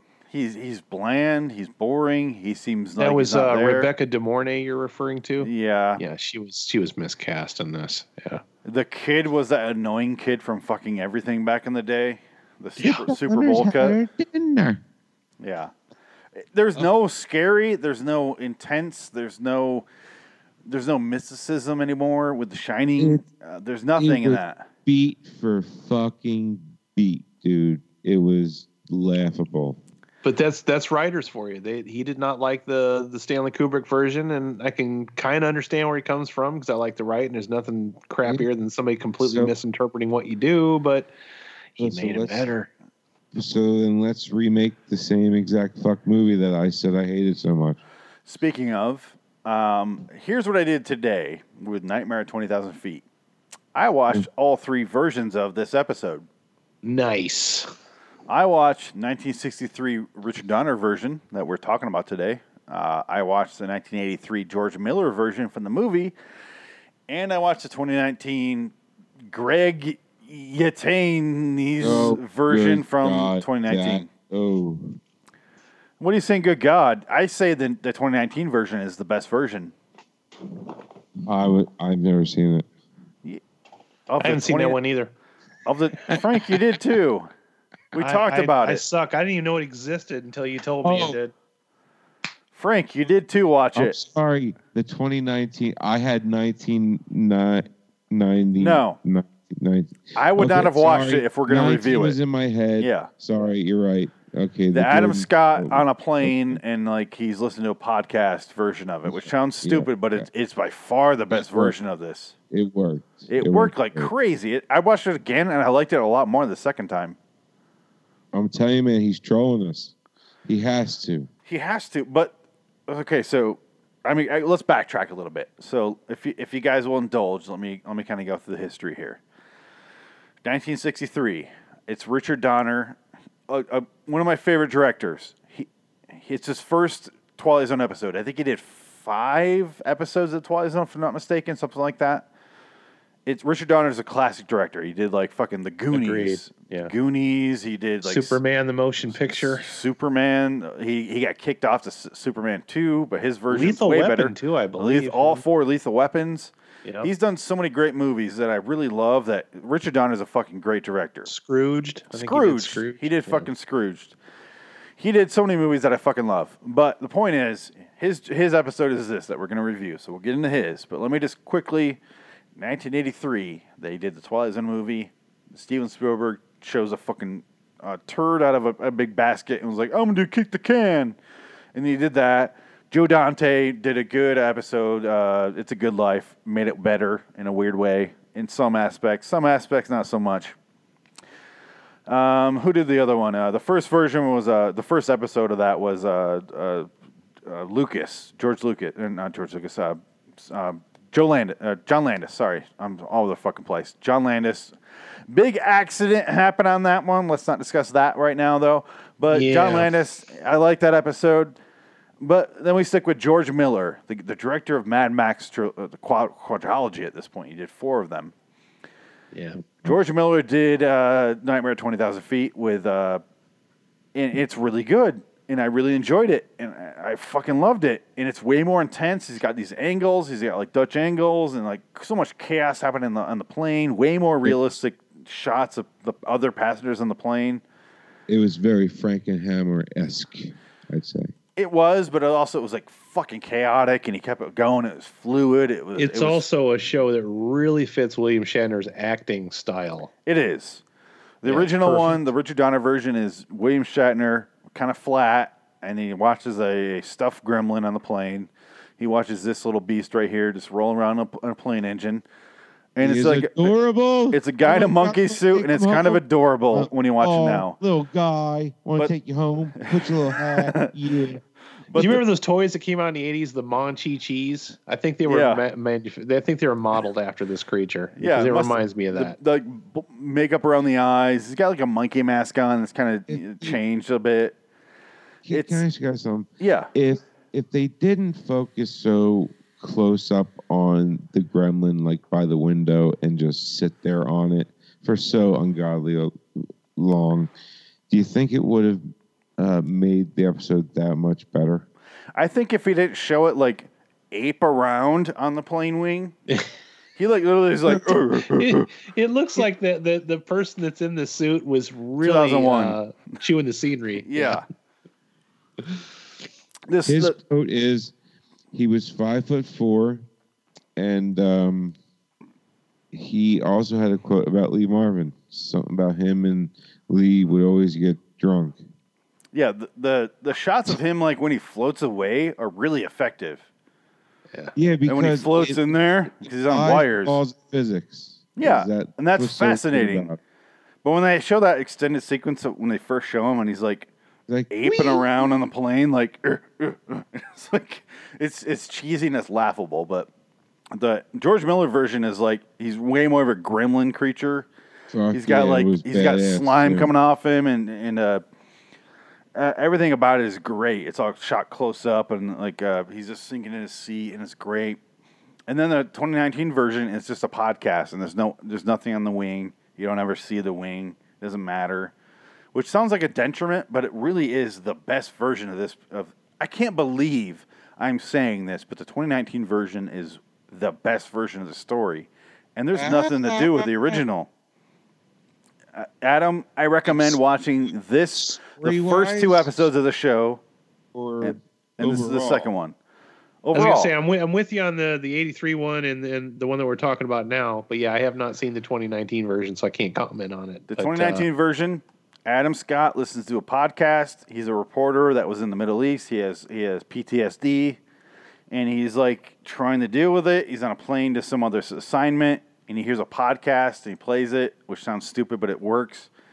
He's he's bland. He's boring. He seems like that he's was not uh, there. Rebecca De Mornay you're referring to. Yeah, Yeah, she was she was miscast in this. Yeah. the kid was that annoying kid from fucking everything back in the day. The Super, Super Bowl cut. Yeah. There's no scary. There's no intense. There's no. There's no mysticism anymore with The Shining. Uh, there's nothing in that. Beat for fucking beat, dude. It was laughable. But that's that's writers for you. They he did not like the the Stanley Kubrick version, and I can kind of understand where he comes from because I like to write, and there's nothing crappier than somebody completely So- misinterpreting what you do. But he So made it better. So then let's remake the same exact fuck movie that I said I hated so much. Speaking of, um, here's what I did today with Nightmare at 20,000 Feet. I watched all three versions of this episode. Nice. I watched 1963 Richard Donner version that we're talking about today. Uh, I watched the 1983 George Miller version from the movie, and I watched the 2019 Greg Yaitanes Oh, version from God, 2019. that- oh, What are you saying? Good God! I say the the 2019 version is the best version. I would. I've never seen it. Of I haven't seen that one either. Of the Frank, you did too. We I- talked I- about I it. I suck. I didn't even know it existed until you told me Oh. it did. Frank, you did too. Watch I'm it. sorry. The 2019. I had 1990. No. 1990. I would not Okay, have watched sorry. it if we're going to review was it. Was in my head. Yeah. Sorry, you're right. Okay. The Adam Jordan- Scott oh, on a plane and like he's listening to a podcast version of it, which sounds Yeah, stupid, but it's it's by far the best version of this. It worked. It, worked like crazy. It, I watched it again and I liked it a lot more the second time. I'm telling you, man, he's trolling us. He has to. He has to, but okay. So, I mean, let's backtrack a little bit. So, if you, if you guys will indulge, let me let me kind of go through the history here. 1963. It's Richard Donner, uh, uh, one of my favorite directors. He, it's his first Twilight Zone episode. I think he did five episodes of Twilight Zone, if I'm not mistaken, something like that. It's Richard Donner is a classic director. He did like fucking the Goonies. Yeah. Goonies. He did like Superman the motion picture. Superman. He he got kicked off to S- Superman two, but his version Lethal way Weapon, better too, I believe. all four Lethal Weapons. Yep. He's done so many great movies that I really love. That Richard Donner is a fucking great director. Scrooged. I think he did Scrooged. Scrooged. He did Yeah. fucking Scrooged. He did so many movies that I fucking love. But the point is, his his episode is this that we're gonna review. So we'll get into his. But let me just quickly, 1983, they did the Twilight Zone movie. Steven Spielberg shows a fucking uh, turd out of a, a big basket and was like, "I'm gonna do kick the can," and he did that. Joe Dante did a good episode. Uh, it's a good life. Made it better in a weird way in some aspects. Some aspects not so much. Um, who did the other one? Uh, the first version was uh, the first episode of that was uh, uh, Lucas, George Lucas, not George Lucas. Uh, uh, Joe Landis, uh, John Landis. Sorry, I'm all over the fucking place. John Landis. Big accident happened on that one. Let's not discuss that right now, though. But John Landis, I like that episode. But then we stick with George Miller, the, the director of Mad Max, uh, the quad- quadrilogy at this point. He did four of them. Yeah. George Miller did uh, Nightmare at 20,000 Feet with, uh, and it's really good. And I really enjoyed it. And I I fucking loved it. And it's way more intense. He's got these angles. He's got like Dutch angles and like so much chaos happening on the, on the plane. Way more realistic shots of the other passengers on the plane. It was very Frankenheimer esque, I'd say. It was, but it also it was like fucking chaotic, and he kept it going. It was fluid. It was. It's it was, also a show that really fits William Shatner's acting style. It is. The Yeah, original perfect. one, the Richard Donner version, is William Shatner, kind of flat, and he watches a stuffed gremlin on the plane. He watches this little beast right here just rolling around on a, a plane engine. And He it's like adorable. It's a guy in a monkey suit, and it's him kind of home. adorable uh, when you watch oh, it now. Little guy, want to take you home? Put your little hat. yeah. But Do you the- remember those toys that came out in the '80s, the Monchhichis? I think they were. Yeah. Ma- manuf- I think they were modeled after this creature. Yeah, it must- reminds me of that. The, like, makeup around the eyes. He's got like a monkey mask on. It's kind of changed a bit. Can, It's- can I ask you guys something? Yeah. If if they didn't focus so close up on the gremlin, like by the window, and just sit there on it for so ungodly long, do you think it would have uh, made the episode that much better? I think if he didn't show it like ape around on the plane wing, he like literally is like. it, it looks like the, the the person that's in the suit was really uh, chewing the scenery. yeah. This His the- quote is, "He was five foot four, and um, he also had a quote about Lee Marvin. Something about him and Lee would always get drunk. yeah the, the the shots of him like when he floats away are really effective. Yeah, yeah because and when he floats it- in there, 'cause he's on wires. laws of physics. Yeah, that and that's what's so cool fascinating. But when they show that extended sequence of when they first show him and he's like Like aping around on the plane, like it's like it's it's cheesy and it's laughable. But the George Miller version is like he's way more of a gremlin creature. Fuck he's got yeah, like he's got slime coming off him and and uh, uh, everything about it is great. It's all shot close up and like uh, he's just sinking in his seat and it's great. And then the 2019 version is just a podcast and there's no there's nothing on the wing. You don't ever see the wing. It doesn't matter. Which sounds like a detriment, but it really is the best version of this of I can't believe I'm saying this, but the 2019 version is the best version of the story. And there's nothing to do with the original. Uh, Adam, I recommend watching this the first two episodes of the show Or and, and this is the second one. I was Overall, gonna say I'm with, I'm with you on the the '83 one and and the one that we're talking about now. But yeah, I have not seen the 2019 version, so I can't comment on it. The But, uh, 2019 version, Adam Scott listens to a podcast. He's a reporter that was in the Middle East. He has he has PTSD, and he's like trying to deal with it. He's on a plane to some other assignment, and he hears a podcast and he plays it, which sounds stupid, but it works.